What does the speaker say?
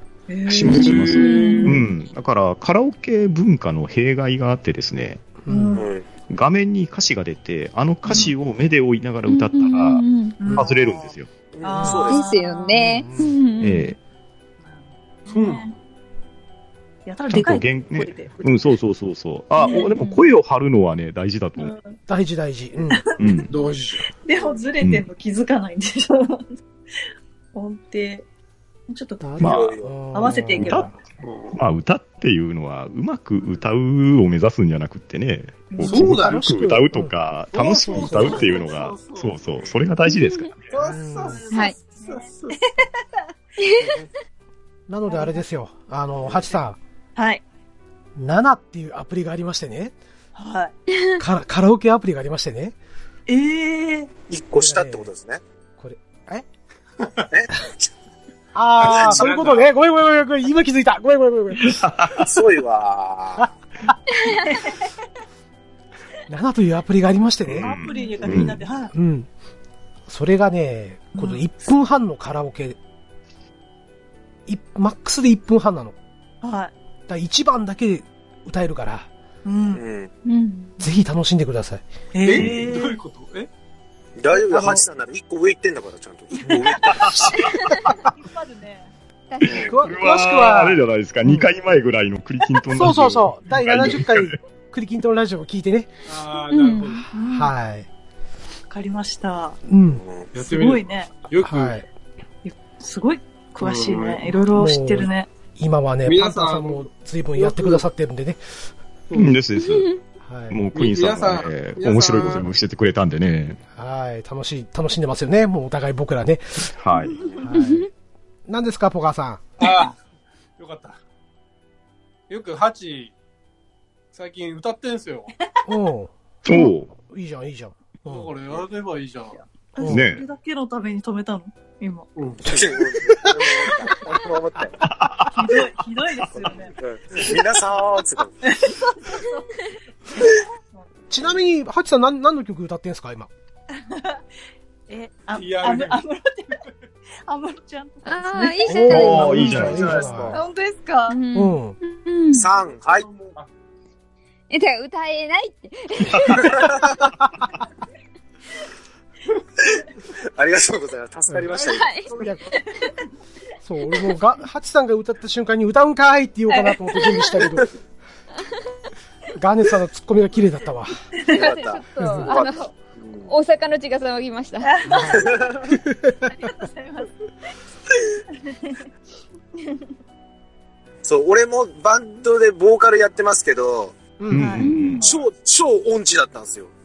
えしますしますへーうん。だから、カラオケ文化の弊害があってですね、ううんん。うん画面に歌詞が出て、あの歌詞を目で追いながら歌ったうんら、うんうん外れるんですよ。あーそうです。ですよね。ううんえそうなのやたらでかいちゃんと原声でえ。うん、そうそうそうそう。あ、おでも声を張るのはね、大事だと思う。大事大事。うん。うん。どうしよでもずれてんの気づかないんでしょ。音程。ちょっと、まあ合合わせていけばう。まあ、歌っていうのは、うまく歌うを目指すんじゃなくってね、こそうだよ気持ちよく歌うとか、うん楽しく歌うっていうのがそう、そそうそううそう、それが大事ですからね。はいなのであれですよ。あの、ハチさはい。ん、7っていうアプリがありましてね。はい。カラカラオケアプリがありましてね。ええ一個下ってことですね。これ、えああ、 そういうことね。ごめんごめんごめんごめん。今気づいた。ごめんごめんごめんごめん。遅いわ7というアプリがありましてうんね。アプリが気になって、はい。うん。それがね、このうん1分半のカラオケ。いマックスで1分半なの。はい。だ1番だけ歌えるから、う。ー。うんん。うん。ぜひ楽しんでください。ええどういうことえ大丈夫だあのよ、ハチさんなら一個上行ってんだから、ちゃんと。一個上行っ引っ張るね。確かに詳こ詳れしくはあれ、じゃないですか、うん2回前ぐらいのクリキントンそうそうそう。第70 70回、クリキントンラジオを聞いてね。ああ、なるほど。うんわはい。かりました。うん。やってすみごいる。ね。よく、はい。すごい詳しいうんね。いろいろ知ってるね。今はね、パ皆ンさタんンさんも随分やってくださってるんでね。うんですです。はい。もうクイーンさんが皆ねさん、面白いことも教えてくれたんでね。はい。楽しい、楽しんでますよね。もうお互い僕らね。ははい。い。何ですか、ポカーさん。ああ、よかった。よく、ハチ、最近歌ってんすよ。だかうそん。いいじゃん、いいじゃん。うん。らやればいいじゃん。うんそねれだけのために止めたの今。うん。て。俺も思ったよひどい、 ひどいですよね。俺も思ったよ。皆さん、つうちなみに、ハチさん何、何の曲歌ってんすか、今。え、あ、あ TRF む、あむろちゃん。あむろちゃんとかですああ、ね。いいじゃないおーいいじゃないいいじゃないあ本当ですかうんう。ん。うん。さん、はい。え、だから歌えないって。ありがとうございます。助かりましたよ。はい。いやそう、俺もが、ハチさんが歌った瞬間に歌うんかいって言おうかなと思って準備したけど。 ガーネスさんのツッコミが綺麗だったわ。よかっちょたっ。と、あの、大阪の血が騒ぎました。はありがとうございます。そう、俺もバンドでボーカルやってますけど、ううんん。はいうん超、超音痴だったんですよ。